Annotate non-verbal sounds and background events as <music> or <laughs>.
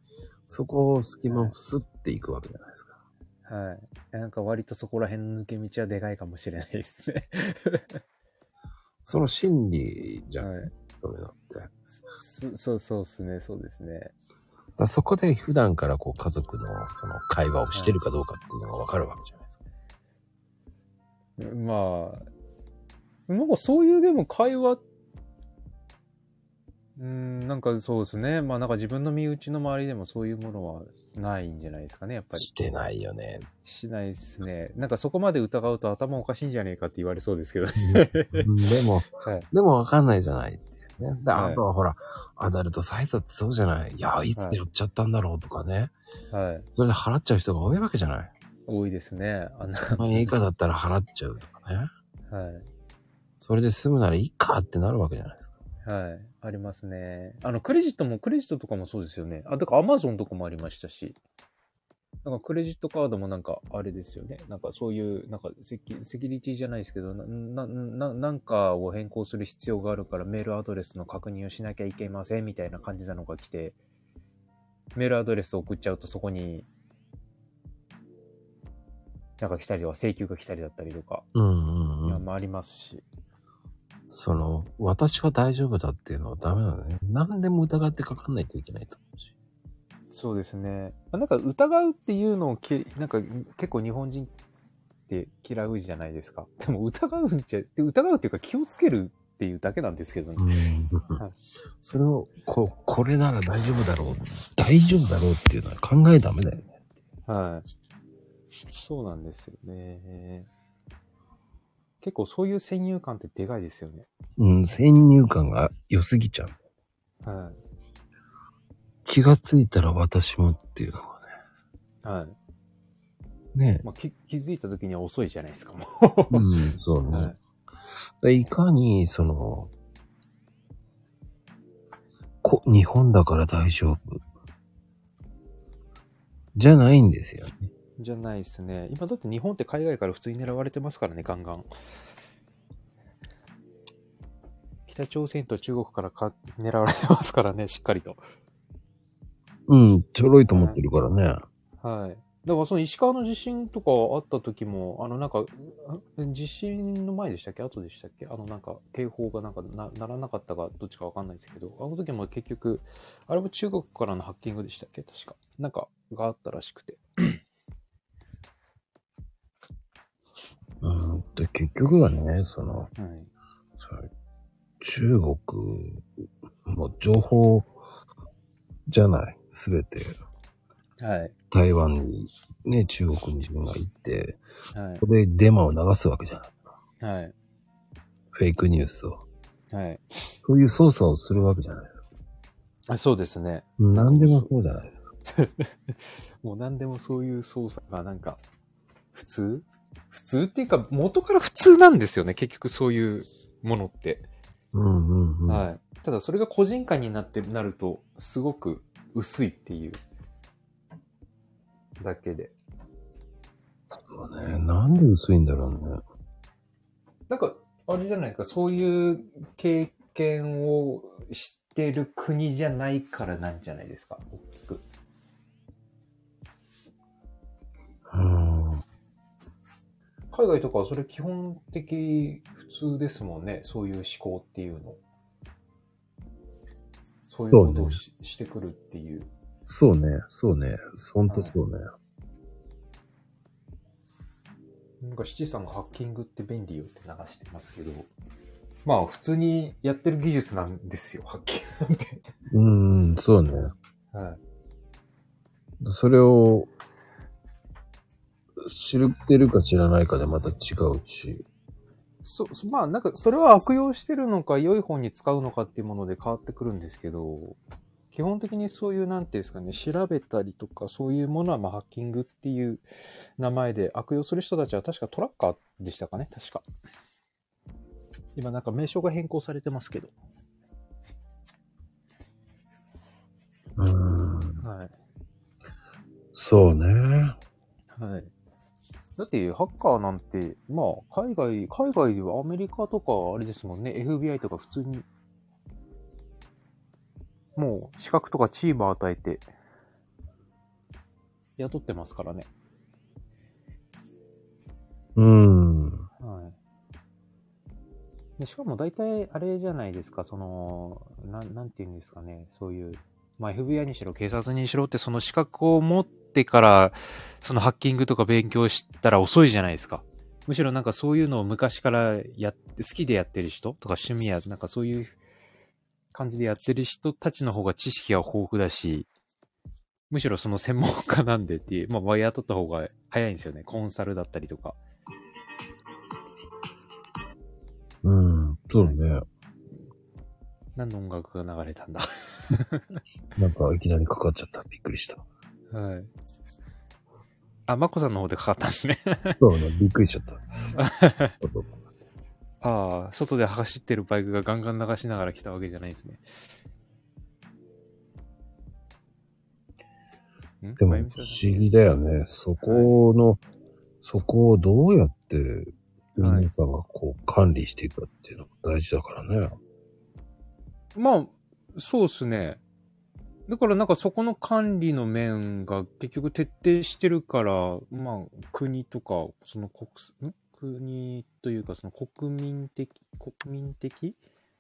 そこを隙間をすっていくわけじゃないですか。はい。なんか割とそこら辺の抜け道はでかいかもしれないですね。その心理じゃん、はいそれだって。だかそそうそうっすね、そうですね。らそこで普段からこう家族のその会話をしてるかどうかっていうのがわかるわけじゃないですか。まあ、なんかそういうでも会話、うーん、なんかそうですね。まあなんか自分の身内の周りでもそういうものはないんじゃないですかね、やっぱり。してないよね。しないですね。なんかそこまで疑うと頭おかしいんじゃねえかって言われそうですけどね。 <laughs> うんでも、はい。でもわかんないじゃないっていうね。ではいあとはほら、アダルトサイトってそうじゃない。いや、いつやっちゃったんだろうとかね。はい。それで払っちゃう人が多いわけじゃない。多いですね。あんな、 1万円以下だったら払っちゃうとかね。はい。それで済むならいいかってなるわけじゃないですか。はい。ありますね。あの、クレジットも、クレジットとかもそうですよね。あ、だからアマゾンとかもありましたし。なんかクレジットカードもなんか、あれですよね。なんかそういう、なんかセキュ、セキュリティじゃないですけど、な、な、ななんかを変更する必要があるからメールアドレスの確認をしなきゃいけませんみたいな感じなのが来て、メールアドレスを送っちゃうとそこに、なんか来たりは請求が来たりだったりとか、うんうんいうやん。まあありますし。その、私は大丈夫だっていうのはダメなのね。何でも疑ってかかんないといけないと思うし。そうですね。なんか疑うっていうのをき、なんか結構日本人って嫌うじゃないですか。でも疑うんじゃ、疑うっていうか気をつけるっていうだけなんですけどね。はいそれを、こう、これなら大丈夫だろう。大丈夫だろうっていうのは考えダメだよね。はい。そうなんですよね。結構そういう先入観ってでかいですよね。うん、先入観が良すぎちゃう。は気がついたら私もっていうのがい。は <laughs> い。ね。ね。まあ、き気づいた時には遅いじゃないですか、もうう。ん、そうね。はいでいかに、その、こ、日本だから大丈夫。じゃないんですよね。じゃないですね。今だって日本って海外から普通に狙われてますからね、ガンガン。北朝鮮と中国からか狙われてますからね、しっかりと。うん、ちょろいと思ってるからね。はい。だからその石川の地震とかあった時も、あのなんか、ん地震の前でしたっけ後でしたっけあのなんか警報がなんかなならなかったかどっちかわかんないですけど、あの時も結局、あれも中国からのハッキングでしたっけ確か。なんかがあったらしくて。うん、で、結局はね、その、はい。その中国も情報じゃない。すべて、はい。台湾に、ね、中国に自分が行って、はここでデマを流すわけじゃない。い。はい。フェイクニュースを。はい。そういう操作をするわけじゃない。あそうですね。何でもそうじゃない。もう何でもそういう操作がなんか、普通普通っていうか、元から普通なんですよね、結局そういうものって。うんうんうん。はい。ただそれが個人化になってなると、すごく薄いっていう、だけで。そうね。なんで薄いんだろうね。なんか、あれじゃないですか、そういう経験をしてる国じゃないからなんじゃないですか、大きく。うん。海外とかはそれ基本的普通ですもんね。そういう思考っていうの。そういうことをし,、してくるっていう。そうね。そうね。ほんとそうね。なんか七さんがハッキングって便利よって流してますけど、まあ普通にやってる技術なんですよ、ハッキングって。うんうん、そうね。はい。それを、知ってるか知らないかでまた違うし。そ、そまあなんかそれは悪用してるのか良い方に使うのかっていうもので変わってくるんですけど、基本的にそういうなんていうんですかね、調べたりとかそういうものはまあハッキングっていう名前で悪用する人たちは確かトラッカーでしたかね、確か。今なんか名称が変更されてますけど。うん。はい。そうね。はい。だって、ハッカーなんて、まあ、海外、海外ではアメリカとか、あれですもんね、FBI とか普通に、もう、資格とかチーム与えて、雇ってますからね。うん。はい。でしかも大体、あれじゃないですか、その、なん、なんて言うんですかね、そういう、まあ、FBI にしろ警察にしろって、その資格を持ってから、そのハッキングとか勉強したら遅いじゃないですか。むしろなんかそういうのを昔からやって、好きでやってる人とか趣味や、なんかそういう感じでやってる人たちの方が知識が豊富だし、むしろその専門家なんでっていう、まあ、ワイヤー取った方が早いんですよね。コンサルだったりとか。うん。そうね。何の音楽が流れたんだなんかいきなりかかっちゃった。びっくりした。はい。あ、まこさんの方でかかったん <laughs> ですね。そうね。びっくりしちゃった。 <laughs> ああ、外で走ってるバイクがガンガン流しながら来たわけじゃないんですね。んでも不まゆみさん思議だよね。そこの、そこをどうやって皆さんがこう管理していくかっていうのが大事だからね。まあ、そうっすね。だからなんかそこの管理の面が結局徹底してるから、まあ国とか、その国す、ん国というかその国民的、国民的